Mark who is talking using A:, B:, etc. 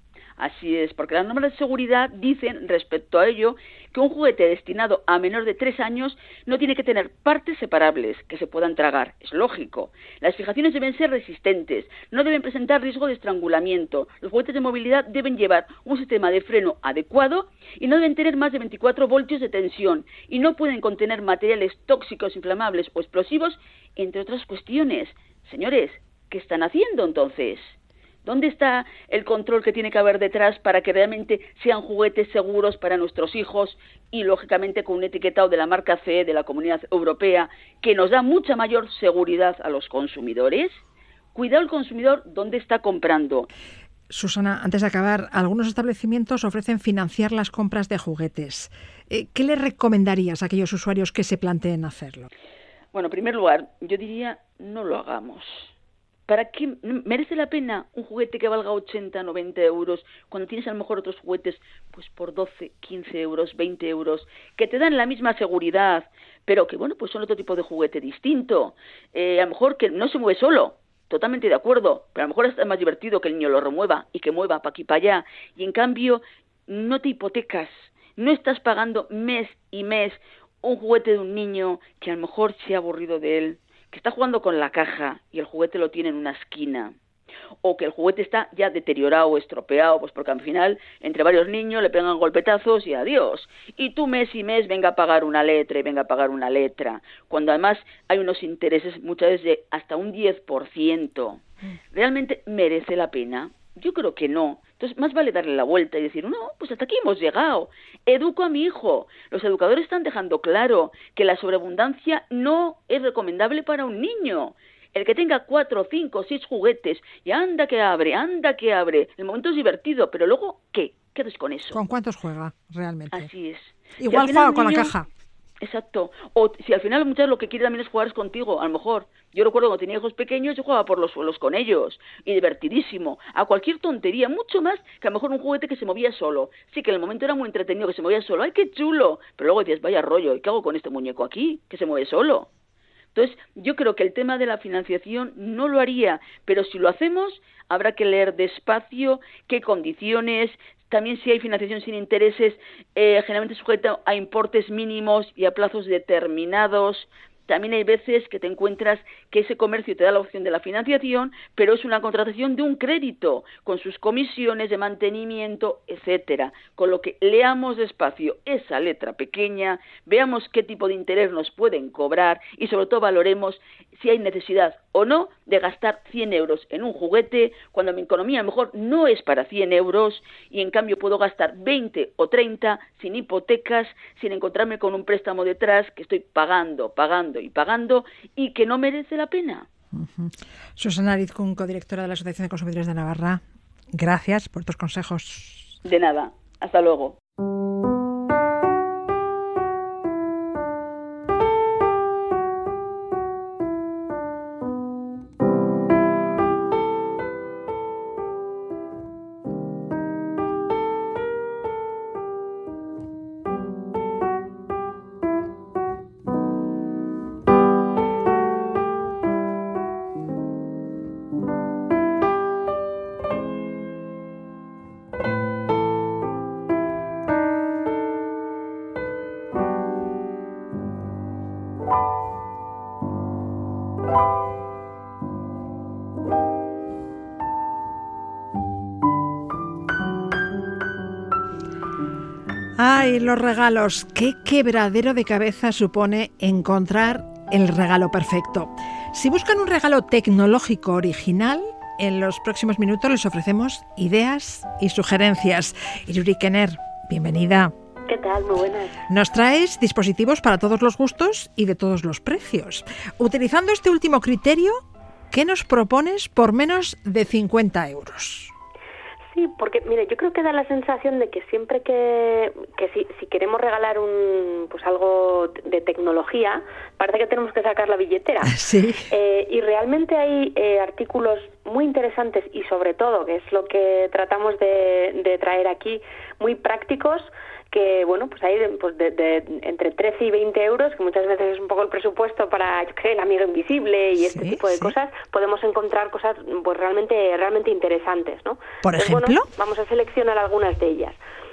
A: Así es, porque las normas de seguridad dicen respecto a ello que un juguete destinado a menor de tres años no tiene que tener partes separables que se puedan tragar. Es lógico. Las fijaciones deben ser resistentes, no deben presentar riesgo de estrangulamiento. Los juguetes de movilidad deben llevar un sistema de freno adecuado y no deben tener más de 24 voltios de tensión y no pueden contener materiales tóxicos, inflamables o explosivos, entre otras cuestiones. Señores, ¿qué están haciendo entonces? ¿Dónde está el control que tiene que haber detrás para que realmente sean juguetes seguros para nuestros hijos y, lógicamente, con un etiquetado de la marca CE de la Comunidad Europea que nos da mucha mayor seguridad a los consumidores? Cuidado el consumidor dónde está comprando.
B: Susana, antes de acabar, algunos establecimientos ofrecen financiar las compras de juguetes. Eh, ¿Qué le recomendarías a aquellos usuarios que se planteen hacerlo?
A: Bueno, en primer lugar, yo diría no lo hagamos. ¿Para qué merece la pena un juguete que valga 80, 90 euros cuando tienes a lo mejor otros juguetes pues por 12, 15 euros, 20 euros que te dan la misma seguridad, pero que bueno, pues son otro tipo de juguete distinto? Eh, a lo mejor que no se mueve solo, totalmente de acuerdo, pero a lo mejor es más divertido que el niño lo remueva y que mueva para aquí para allá y en cambio no te hipotecas, no estás pagando mes y mes un juguete de un niño que a lo mejor se ha aburrido de él, que está jugando con la caja y el juguete lo tiene en una esquina, o que el juguete está ya deteriorado o estropeado, pues porque al final entre varios niños le pegan golpetazos y adiós. Y tú mes y mes venga a pagar una letra y venga a pagar una letra, cuando además hay unos intereses muchas veces de hasta un 10%. ¿Realmente merece la pena? Yo creo que no. Entonces, más vale darle la vuelta y decir, no, pues hasta aquí hemos llegado. Educo a mi hijo. Los educadores están dejando claro que la sobreabundancia no es recomendable para un niño. El que tenga cuatro, cinco, seis juguetes y anda que abre, anda que abre. El momento es divertido, pero luego, ¿qué? ¿Qué haces con eso?
B: ¿Con cuántos juega realmente?
A: Así es.
B: Igual juega con la caja.
A: Exacto. O si al final muchas lo que quiere también es jugar contigo, a lo mejor. Yo recuerdo cuando tenía hijos pequeños, yo jugaba por los suelos con ellos, y divertidísimo, a cualquier tontería, mucho más que a lo mejor un juguete que se movía solo. Sí, que en el momento era muy entretenido, que se movía solo, ¡ay, qué chulo! Pero luego decías, vaya rollo, ¿y qué hago con este muñeco aquí, que se mueve solo? Entonces, yo creo que el tema de la financiación no lo haría, pero si lo hacemos, habrá que leer despacio qué condiciones, también si hay financiación sin intereses, eh, generalmente sujeta a importes mínimos y a plazos determinados. También hay veces que te encuentras que ese comercio te da la opción de la financiación, pero es una contratación de un crédito, con sus comisiones de mantenimiento, etcétera. Con lo que leamos despacio esa letra pequeña, veamos qué tipo de interés nos pueden cobrar y sobre todo valoremos si hay necesidad o no de gastar 100 euros en un juguete, cuando mi economía a lo mejor no es para 100 euros y en cambio puedo gastar 20 o 30 sin hipotecas, sin encontrarme con un préstamo detrás que estoy pagando, pagando y pagando y que no merece la pena.
B: Susana Rizcun, directora de la Asociación de Consumidores de Navarra, gracias por tus consejos.
A: De nada, hasta luego.
B: Ay, los regalos. Qué quebradero de cabeza supone encontrar el regalo perfecto. Si buscan un regalo tecnológico original, en los próximos minutos les ofrecemos ideas y sugerencias. Iruri Kenner, bienvenida.
C: ¿Qué tal? Muy buenas.
B: Nos traes dispositivos para todos los gustos y de todos los precios. Utilizando este último criterio, ¿qué nos propones por menos de 50 euros?
C: Sí, porque mire, yo creo que da la sensación de que siempre que, que si, si queremos regalar un pues algo de tecnología, parece que tenemos que sacar la billetera.
B: Sí.
C: Eh, y realmente hay eh, artículos muy interesantes y sobre todo, que es lo que tratamos de, de traer aquí, muy prácticos que bueno pues hay pues de, entre 13 y 20 euros que muchas veces es un poco el presupuesto para yo el amigo invisible y este tipo de cosas podemos encontrar cosas pues realmente realmente interesantes no
B: por ejemplo.
C: vamos a seleccionar algunas de ellas.